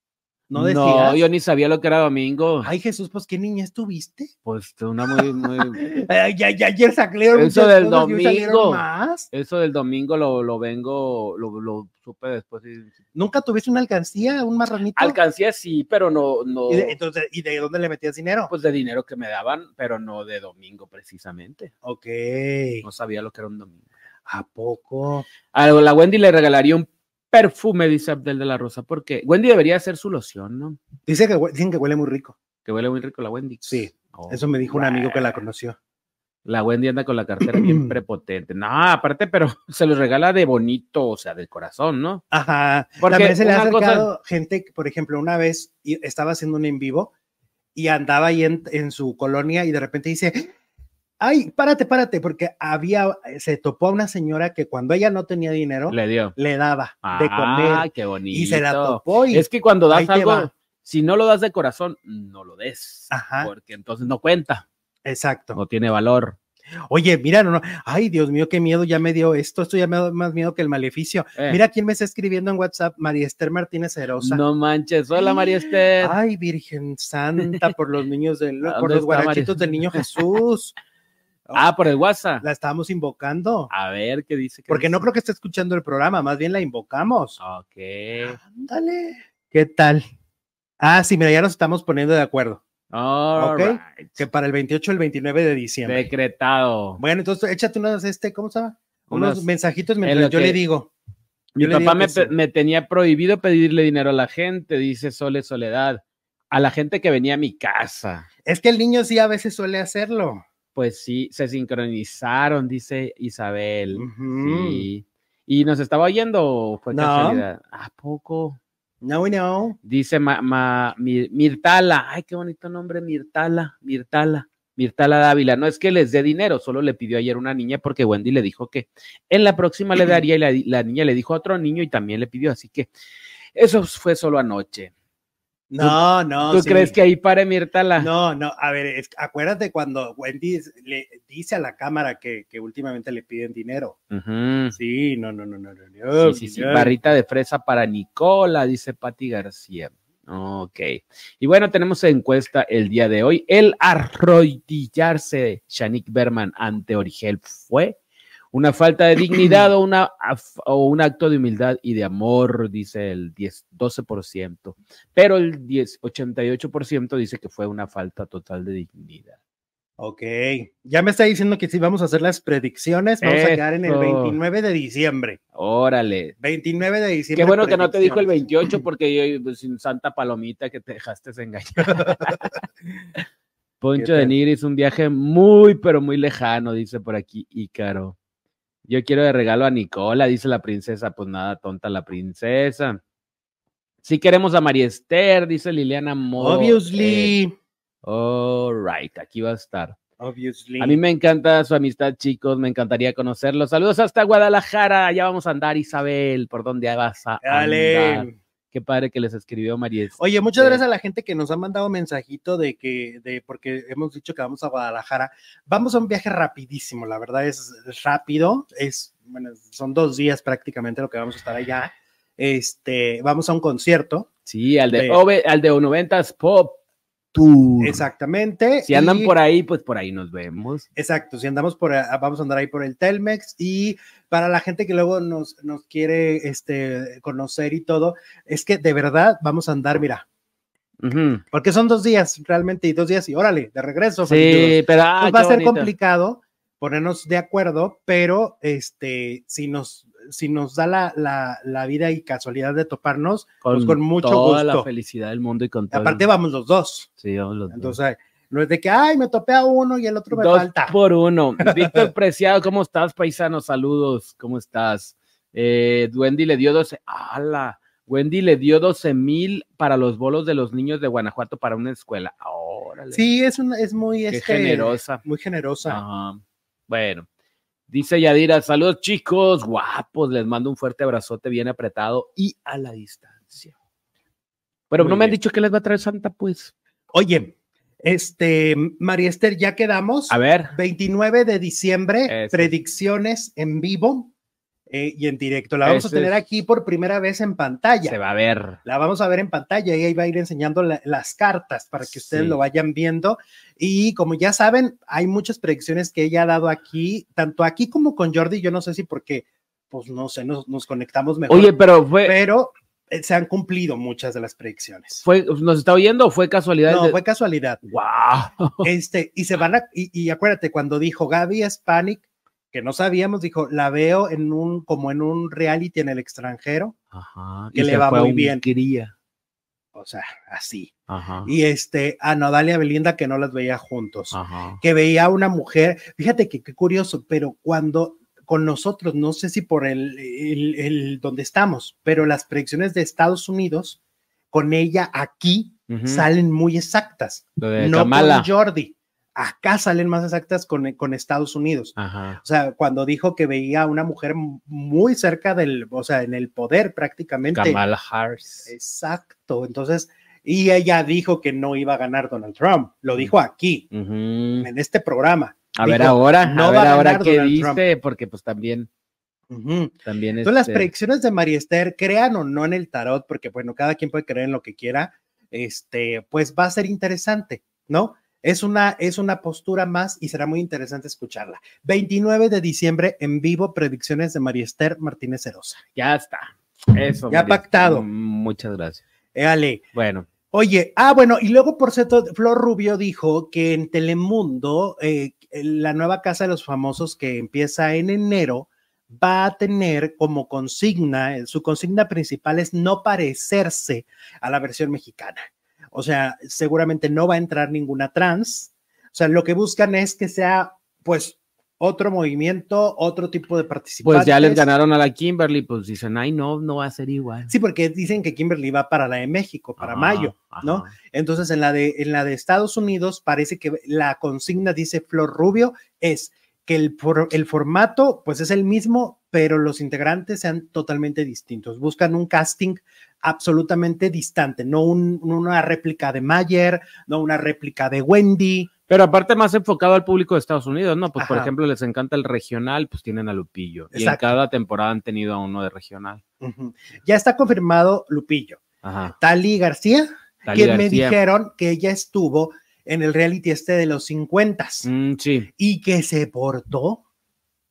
No decías. yo ni sabía lo que era domingo. Ay, Jesús, pues qué niña estuviste. Pues una muy, muy. Ay, ya, ya, ayer salieron Eso muchas del cosas y hoy salieron domingo. más. Eso del domingo lo, lo vengo, lo, lo supe después. y- Nunca tuviste una alcancía, un marranito. Alcancía sí, pero no, no. ¿Y de, entonces, ¿y de dónde le metías dinero? Pues de dinero que me daban, pero no de domingo precisamente. ok. No sabía lo que era un domingo. ¿A poco? A la Wendy le regalaría un perfume, dice Abdel de la Rosa, porque Wendy debería hacer su loción, ¿no? Dice que, hue- dicen que huele muy rico. Que huele muy rico la Wendy. Sí, Oh, Eso me dijo un amigo que la guau. conoció. La Wendy anda con la cartera bien prepotente. No, aparte, pero se los regala de bonito, o sea, del corazón, ¿no? Ajá. Porque También se le ha una cosa- acercado gente, que, por ejemplo, una vez y- estaba haciendo un en vivo y andaba ahí en, en su colonia y de repente dice, ay, párate, párate, porque había, eh, se topó a una señora que cuando ella no tenía dinero, le, Le dio. daba de Ah, comer qué bonito. y se la topó y Es que cuando Ahí das te algo, va. si no lo das de corazón, no lo des. Ajá. Porque entonces no cuenta, Exacto. no tiene valor. Oye, mira, no, no. Ay, Dios mío, qué miedo ya me dio esto. Esto ya me da más miedo que el maleficio. Eh, Mira quién me está escribiendo en WhatsApp, María Esther Martínez Herosa. no manches. Hola, María Esther. Ay, Virgen Santa, por los niños del, ¿A por dónde los está María? guarachitos del niño Jesús. Oh, Ah, por el WhatsApp. La estábamos invocando. A ver qué dice. qué Porque no dice? creo que esté escuchando el programa, más bien la invocamos. Ok. Ándale. ¿Qué tal? Ah, sí, mira, ya nos estamos poniendo de acuerdo. All Ah, Ok. right. Que para el 28 o el 29 de diciembre. Decretado. Bueno, entonces échate unos, este, ¿cómo se llama? Unos, Unos- mensajitos en mientras lo yo le que- digo. Mi Yo le papá digo me, que pe- sí. me tenía prohibido pedirle dinero a la gente, dice Sole Soledad, a la gente que venía a mi casa. Es que el niño sí a veces suele hacerlo. Pues sí, se sincronizaron, dice Isabel. Ujú. Sí. ¿Y nos estaba oyendo? o Fue Mm. No. casualidad? ¿A poco? No, no. Dice Ma- Ma- Mir- Mirtala. Ay, qué bonito nombre, Mirtala, Mirtala, Mirtala Dávila. No es que les dé dinero, solo le pidió ayer una niña porque Wendy le dijo que en la próxima le daría y la, la niña le dijo a otro niño y también le pidió. Así que eso fue solo anoche. No, no. ¿Tú sí. crees que ahí pare Mirtala? No, no, a ver, es- acuérdate cuando Wendy es- le dice a la cámara que, que últimamente le piden dinero. Ujú. Sí, no, no, no, no. no, Sí, no, sí, sí. no. Barrita de fresa para Nicola, dice Patti García. Ok. Y bueno, tenemos encuesta el día de hoy. El arrodillarse de Shanik Berman ante Origel fue una falta de dignidad o, una, af- o un acto de humildad y de amor, dice el 10, 12%. Pero el 10, 88% dice que fue una falta total de dignidad. Ok, ya me está diciendo que sí, vamos a hacer las predicciones. Vamos a quedar en el Eso. 29 de diciembre. Órale, 29 de diciembre. Qué bueno que no te dijo el predicciones. 28 porque yo, pues, sin santa palomita que te dejaste engañar. Qué Poncho pedo. de Nigris, un viaje muy, pero muy lejano, dice por aquí Ícaro. Yo quiero de regalo a Nicola, dice la princesa. Pues nada, tonta la princesa. Sí queremos a María Esther, dice Liliana Mo. Obviously. Eh, all right, aquí va a estar. obviously. A mí me encanta su amistad, chicos. Me encantaría conocerlos. Saludos hasta Guadalajara. Allá vamos a andar, Isabel. ¿Por dónde vas a Dale. andar? Qué padre que les escribió María. Esther. Oye, muchas Sí. gracias a la gente que nos ha mandado mensajito de que, de porque hemos dicho que vamos a Guadalajara. Vamos a un viaje rapidísimo, la verdad es rápido, es, bueno, son dos días prácticamente lo que vamos a estar allá. Este, vamos a un concierto, Sí, al de, Ve. Ove- al de O90s Pop Tour. exactamente. Si andan y- por ahí, pues por ahí nos vemos. Exacto, si andamos por, a- vamos a andar ahí por el Telmex y para la gente que luego nos, nos quiere este, conocer y todo, es que de verdad vamos a andar, mira, Ujú. Porque son dos días realmente y dos días y órale, de regreso. Sí, pero ah, Pues va a qué ser bonito. complicado ponernos de acuerdo, pero este, si nos, si nos da la, la, la vida y casualidad de toparnos, pues con mucho toda la gusto. felicidad del mundo y con todo. el- aparte vamos los dos. Sí, vamos los dos. Entonces, no es de que, ay, me topé a uno y el otro me Dos falta. por uno. Víctor Preciado, ¿cómo estás, paisano? Saludos, ¿cómo estás? Eh, Wendy le dio 12. ¡Hala! Wendy le dio 12 mil para los bolos de los niños de Guanajuato para una escuela. Órale. Sí, es, un, es muy, qué Ah. este, generosa. muy generosa. Ajá. Bueno. Dice Yadira, saludos chicos, guapos, les mando un fuerte abrazote bien apretado y a la distancia. Pero Muy no me han bien. dicho que les va a traer Santa, pues. Oye, este, María Esther, ya quedamos. A ver. 29 de diciembre, Eso. predicciones en vivo eh, y en directo. La vamos Eso a tener es. aquí por primera vez en pantalla. Se va a ver. La vamos a ver en pantalla y ahí va a ir enseñando la- las cartas para que ustedes Sí. lo vayan viendo. Y como ya saben, hay muchas predicciones que ella ha dado aquí, tanto aquí como con Jordi. Yo no sé si porque, pues no sé, nos, nos conectamos mejor. Oye, pero fue, pero eh, se han cumplido muchas de las predicciones. fue, ¿nos está oyendo o fue casualidad? No, de- fue casualidad. ¡Wow! Este, y se van a, y, y acuérdate, cuando dijo Gaby Spanik, que no sabíamos, dijo, la veo en un, como en un reality en el extranjero, Ajá. Que le va muy bien. Quería. o sea, así. Ajá. Y este, a Nadalia Belinda, que no las veía juntos, Ajá. que veía a una mujer, fíjate que qué curioso, pero cuando con nosotros, no sé si por el, el, el donde estamos, pero las predicciones de Estados Unidos, con ella aquí, Ujú. salen muy exactas. Lo de no Kamala. con Jordi. Acá salen más exactas con, con Estados Unidos. Ajá. O sea, cuando dijo que veía a una mujer m- muy cerca del, o sea, en el poder prácticamente. Kamala Harris. Exacto. Entonces, y ella dijo que no iba a ganar Donald Trump. Lo dijo aquí, Ujú. en este programa. A ver Dijo, ahora, no a va ver a ahora ganar qué Donald dice, porque pues también, Ujú. también Entonces, las este, predicciones de María Esther, crean o no en el tarot, porque bueno, cada quien puede creer en lo que quiera, este, pues va a ser interesante, ¿no? Es una, es una postura más y será muy interesante escucharla. 29 de diciembre en vivo, predicciones de María Esther Martínez Herosa. ya está. Eso. Ya María. pactado. Mm, Muchas gracias. Éale. Bueno, Oye, ah, bueno, y luego, por cierto, Flor Rubio dijo que en Telemundo, eh, la nueva Casa de los Famosos que empieza en enero, va a tener como consigna, eh, su consigna principal es no parecerse a la versión mexicana. O sea, seguramente no va a entrar ninguna trans. O sea, lo que buscan es que sea, pues, otro movimiento, otro tipo de participantes. pues ya les ganaron a la Kimberly, pues dicen, ay, no, no va a ser igual. Sí, porque dicen que Kimberly va para la de México, para Ah, mayo, ¿no? ajá. Entonces, en la, de, en la de Estados Unidos, parece que la consigna, dice Flor Rubio, es que el, for- el formato, pues es el mismo, pero los integrantes sean totalmente distintos. Buscan un casting absolutamente distante, no un- una réplica de Mayer, no una réplica de Wendy. Pero aparte más enfocado al público de Estados Unidos, ¿no? Pues por Ajá. ejemplo les encanta el regional, pues tienen a Lupillo. Y en Exacto. cada temporada han tenido a uno de regional. Ujú. Ya está confirmado Lupillo. Ajá. Tali García, Tali que me García. dijeron que ella estuvo en el reality este de los 50 Mm, sí. y que se portó